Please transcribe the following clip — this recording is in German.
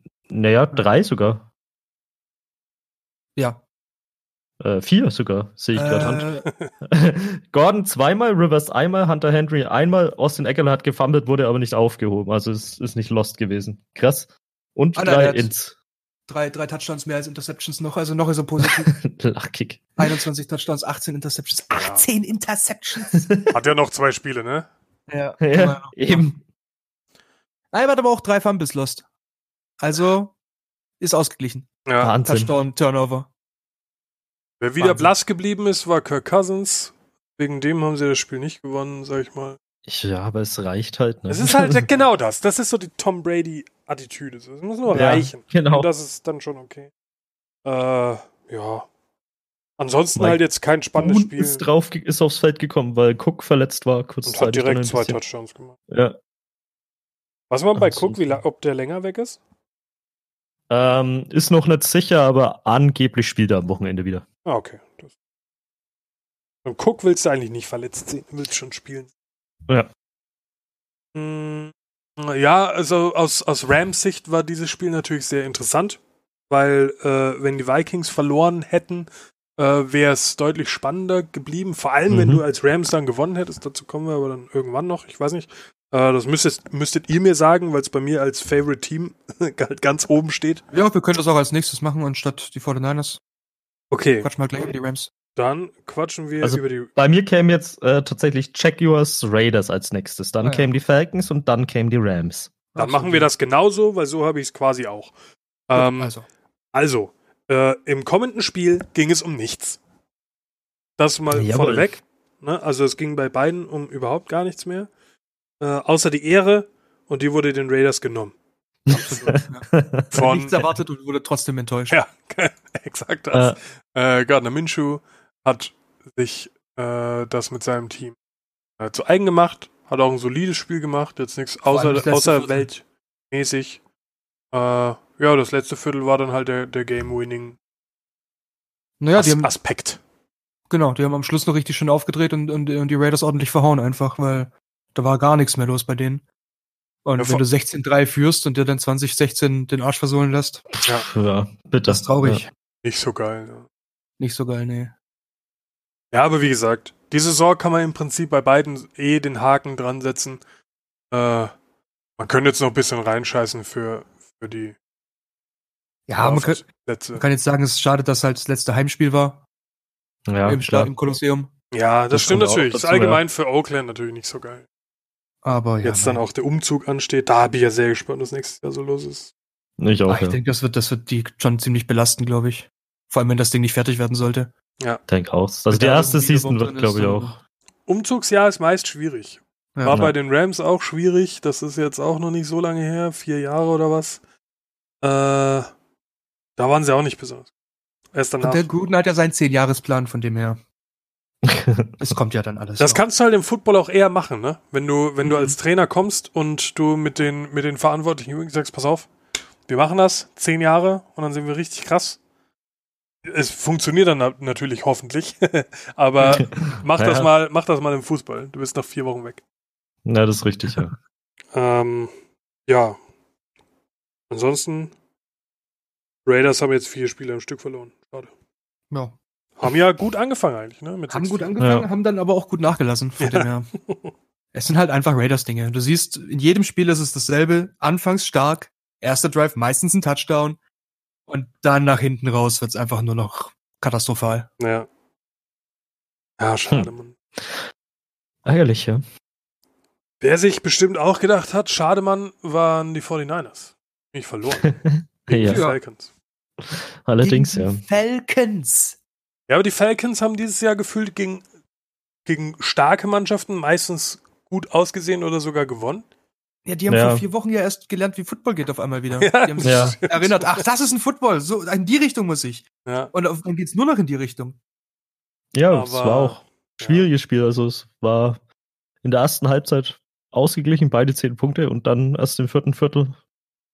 naja, drei sogar. Ja. Äh, vier sogar, sehe ich gerade. äh, Gordon zweimal, Rivers einmal, Hunter Henry einmal, Austin Eckler hat gefumbled, wurde aber nicht aufgehoben. Also es ist nicht lost gewesen. Krass. Und Ah, nein, drei er hat- Ins. drei, drei Touchdowns mehr als Interceptions noch. Also noch ist er positiv. Lachkick. 21 Touchdowns, 18 Interceptions. 18 Interceptions! Hat ja noch zwei Spiele, ne? Ja. ja, eben. Ah, Er hat aber auch drei Fumbles lost. Also ist ausgeglichen. Ja. Wahnsinn. Touchdown, Turnover. Wer wieder Wahnsinn. blass geblieben ist, war Kirk Cousins. Wegen dem haben sie das Spiel nicht gewonnen, sag ich mal. Ich, ja, aber es reicht halt. Ne? Es ist halt genau das. Das ist so die Tom Brady-Attitüde. so. Es muss nur Ja, reichen. genau. Und das ist dann schon okay. Äh, ja. Ansonsten Mike halt jetzt kein spannendes Boone Spiel. ist drauf, ge- ist aufs Feld gekommen, weil Cook verletzt war, und kurzzeitig. hat dann direkt ein zwei bisschen. Touchdowns gemacht. Ja. Was man bei Ach, Cook, wie, super. la- ob der länger weg ist? Ähm, ist noch nicht sicher, aber angeblich spielt er am Wochenende wieder. Ah, okay. Das. Und Cook willst du eigentlich nicht verletzt sehen. Willst schon spielen. Ja. Mm, Ja, also aus, aus Rams Sicht war dieses Spiel natürlich sehr interessant, weil äh, wenn die Vikings verloren hätten, äh, wäre es deutlich spannender geblieben. Vor allem, wenn Mhm. du als Rams dann gewonnen hättest. Dazu kommen wir aber dann irgendwann noch. Ich weiß nicht. Äh, das müsstet, müsstet ihr mir sagen, weil es bei mir als Favorite Team halt ganz oben steht. Ja, wir können das auch als nächstes machen, anstatt die 49ers. Okay, Quatsch mal gleich über die Rams. dann quatschen wir Also- über die. Bei mir kämen jetzt äh, tatsächlich Jaguars Raiders als nächstes. Dann Ah, ja. kämen die Falcons und dann kämen die Rams. Dann machen wir das genauso, weil so habe ich es quasi auch. Ähm, also. Also, äh, im kommenden Spiel ging es um nichts. Das mal Jawohl. vorneweg. Ne? Also es ging bei beiden um überhaupt gar nichts mehr. Äh, außer die Ehre und die wurde den Raiders genommen. Von, Nichts erwartet und wurde trotzdem enttäuscht. ja, exakt das. Äh, Gardner Minshew hat sich äh, das mit seinem Team äh, zu eigen gemacht, hat auch ein solides Spiel gemacht, jetzt nichts allem außer, das letzte außer Viertel. Welt, mäßig. Äh, ja, das letzte Viertel war dann halt der, der Game-Winning Naja, die haben, Aspekt. genau, die haben am Schluss noch richtig schön aufgedreht und, und, und die Raiders ordentlich verhauen einfach, weil da war gar nichts mehr los bei denen. Und Ja, vor- wenn du 16-3 führst und dir dann 2016 den Arsch versohlen lässt, Ja, bitte. das ist traurig. Ja. Nicht so geil. Ja. Nicht so geil, nee. Ja, aber wie gesagt, die Saison kann man im Prinzip bei beiden eh den Haken dran setzen. Äh, man könnte jetzt noch ein bisschen reinscheißen für, für die Ja, man kann, Plätze. man kann jetzt sagen, es ist schade, dass halt das letzte Heimspiel war Ja, im, Sta klar. im Kolosseum. Ja, das, Das stimmt kommt auch natürlich. ist dazu, allgemein für Oakland natürlich nicht so geil. Aber ja. Jetzt dann auch der Umzug ansteht. Da bin ich ja sehr gespannt, was nächstes Jahr so los ist. Ich auch, Ach, Ah, ich ja. denke, das wird, das wird die schon ziemlich belasten, glaube ich. Vor allem, wenn das Ding nicht fertig werden sollte. Denk auch. Also die Wenn da erste irgendwie Season Woche wird, drin glaube ich, ist, auch. Umzugsjahr ist meist schwierig. dann- War Ja. bei den Rams auch schwierig. Das ist jetzt auch noch nicht so lange her. Vier Jahre oder was. Äh, da waren sie auch nicht besonders. gut. Erst danach. Und der Gruden hat ja seinen Zehn-Jahresplan, von dem her. Es kommt ja dann alles. Das noch. kannst du halt im Football auch eher machen, ne? Wenn du, wenn du Mhm. als Trainer kommst und du mit den, mit den Verantwortlichen sagst, pass auf, wir machen das zehn Jahre und dann sind wir richtig krass. Es funktioniert dann na natürlich hoffentlich, aber mach das Ja. mal, mach das mal im Fußball. Du bist nach vier Wochen weg. Ja, das ist richtig, ja. Ähm, ja. Ansonsten Raiders haben jetzt vier Spiele am Stück verloren. Schade. ja. Haben ja gut angefangen eigentlich, ne? Mit Haben sechs- gut angefangen, Ja. haben dann aber auch gut nachgelassen, von dem her. Es sind halt einfach Raiders-Dinge. Du siehst, in jedem Spiel ist es dasselbe. Anfangs stark, erster Drive, meistens ein Touchdown. Und dann nach hinten raus wird's einfach nur noch katastrophal. Ja. Ja, schade, Mann. Ärgerlich, ja. Wer sich bestimmt auch gedacht hat, schade Mann, waren die 49ers. Nicht verloren. Gegen die ja. Ja. Falcons. Allerdings, Gegen ja. die Falcons. Ja, aber die Falcons haben dieses Jahr gefühlt gegen, gegen starke Mannschaften meistens gut ausgesehen oder sogar gewonnen. Ja, die haben Ja. vor vier Wochen ja erst gelernt, wie Football geht auf einmal wieder. Ja. Die haben sich Ja. erinnert, ach, das ist ein Football. So, in die Richtung muss ich. Ja, Und auf, dann geht's nur noch in die Richtung. Ja, es Aber- war auch ein schwieriges Spiel. Also es war in der ersten Halbzeit ausgeglichen, beide zehn Punkte und dann erst im vierten Viertel